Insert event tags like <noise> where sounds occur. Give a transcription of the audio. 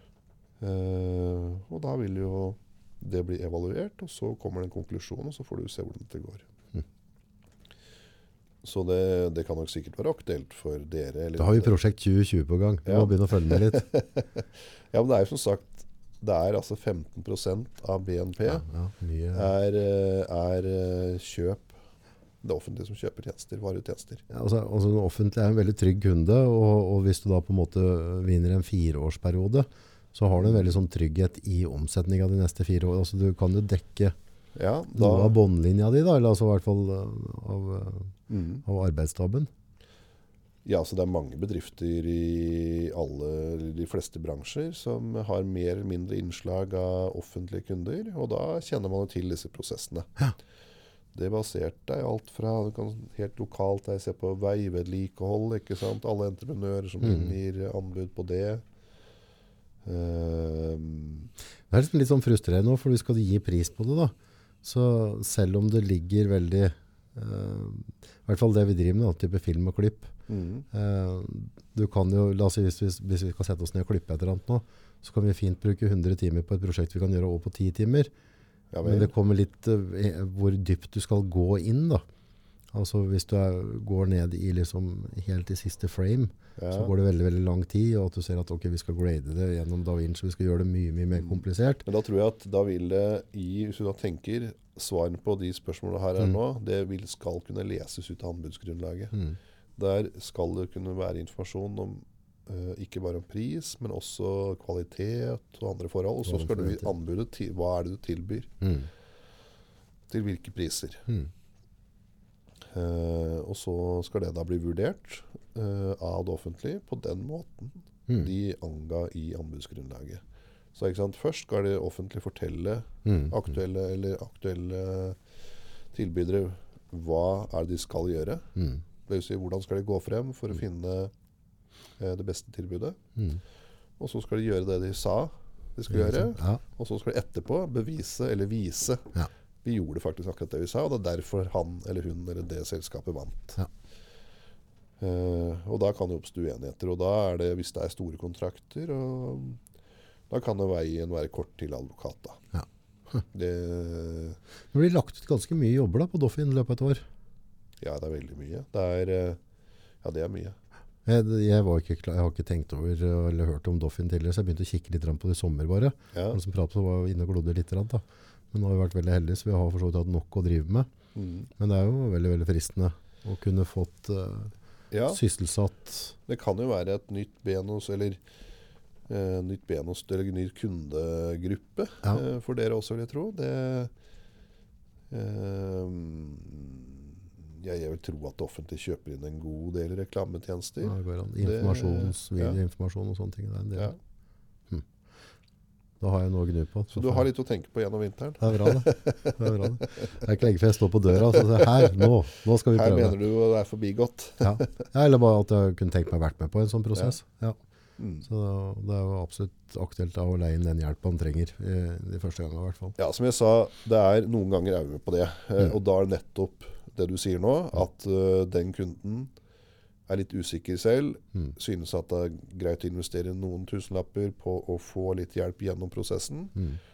Eh, og da vil jo det bli evaluert, og så kommer det en konklusjon, og så får du se hvordan det går. Mm. Så det, det kan nok sikkert være aktuelt for dere. eller- Da har vi Prosjekt 2020 på gang. Vi Ja. må begynne å følge med litt. Ja, men det er jo som sagt, det er altså 15 av BNP Ja, ja, mye. er, eh, er eh, kjøp. Det offentlige som kjøper tjenester, varer og tjenester. Ja, altså, altså, den offentlige er en veldig trygg kunde, og, og hvis du da på en måte vinner en fireårsperiode, så har du en veldig sånn trygghet i omsetninga de neste fire årene. Altså, du kan jo dekke Ja, noe da, av båndlinja di, da, eller altså, i hvert fall eh, av, eh, Mhm. av arbeidsstaben. ja, så det er mange bedrifter i alle, eller de fleste bransjer som har mer eller mindre innslag av offentlige kunder, og da kjenner man jo til disse prosessene. Ja. Det baserte er alt fra du kan, helt lokalt der se på veivedlikehold, ikke sant? Alle entreprenører som Mhm. gir anbud på det. Ehm, Det er liksom litt sånn frustrerende nå, for du skal gi pris på det da. Så selv om det ligger veldig, eh, i hvert fall det vi driver med, da, type film og klipp, mhm. eh, du kan jo, la oss si, hvis, vi- hvis vi skal sette oss ned og klippe et eller annet nå, så kan vi fint bruke 100 timer på et prosjekt vi kan gjøre over på 10 timer. Ja, vel. Men det kommer litt eh, i- hvor dypt du skal gå inn da. Altså hvis du er, går ned i liksom helt i siste frame, så Ja. går det veldig, veldig lang tid, og at du ser at ok, vi skal grade det gjennom Da Vinci, vi skal gjøre det mye, mye mer komplisert. Men da tror jeg at da vil det i, hvis du da tenker, svarene på de spørsmålene her er Mm. nå, det vil, skal kunne leses ut av anbudsgrunnlaget. Mm. Der skal det kunne være informasjon om eh, ikke bare om pris, men også kvalitet og andre forhold. Og så Hva skal du i forventer. anbudet til hva er det du tilbyr, Mm. til hvilke priser. Mm. Eh, og så skal det da bli vurdert eh, av det offentlige på den måten Mm. de anga i anbudsgrunnlaget. Så ikke sant? Først skal det offentlige fortelle Mm. aktuelle, eller aktuelle tilbydere hva er det de skal gjøre. Mm. Det vil si, hvordan skal de gå frem for å finne eh, det beste tilbudet. Mm. Og så skal de gjøre det de sa de skulle Ikke gjøre. sant? Ja. Og så skal de etterpå bevise eller vise. Ja. Vi gjorde faktisk akkurat det vi sa, og det er derfor han eller hun eller det selskapet vant. Ja. Eh, og da kan det oppstå uenigheter. Og da er det, hvis det er store kontrakter, og da kan det veien være kort til advokat, da. Ja. <laughs> Det, Det blir lagt ut ganske mye jobber da, på Doffin i løpet av et år. ja, det er veldig mye. Det er eh, Ja, det er mye. Jeg, jeg, var ikke klar, jeg har ikke tenkt over eh, eller hørt om Doffin tidligere, så jeg begynte å kikke litt grann på det i sommer bare. Ja. Han som pratet var inne og glodde litt. grann, Da. Men nå har vi vært veldig heldige, så vi har for så vidt hatt nok å drive med. Mm. Men det er jo veldig, veldig fristende å kunne fått eh, ja, sysselsatt det kan jo være et nytt ben hos Eller eh, nytt ben hos Eller ny kundegruppe Ja. eh, for dere også, vil jeg tro. Det eh, Jeg jeg vil tro at det offentlige kjøper inn en god del reklametjenester. ja, det går an. Det- informasjons, ja. videoinformasjon og sånne ting. Det er en del. Ja. Hm. Da har jeg noe å gnu på. Så du har litt å tenke på gjennom vinteren. Det er bra, det. Det er, bra, det. det er ikke lenge før jeg står på døra og sier her, nå, nå skal vi Her prøve. mener du å være forbigått. Ja. Ja, eller bare at jeg kunne tenkt meg vært med på en sånn prosess. Ja. Mm. Så det er jo absolutt aktuelt da å leie inn den hjelpen han trenger, eh, de første gangene i hvert fall. Ja, som jeg sa, det er noen ganger er vi med på det. Eh, Mm. Og da er det nettopp det du sier nå, at eh, den kunden er litt usikker selv, Mm. synes at det er greit å investere noen tusenlapper på å få litt hjelp gjennom prosessen, Mm.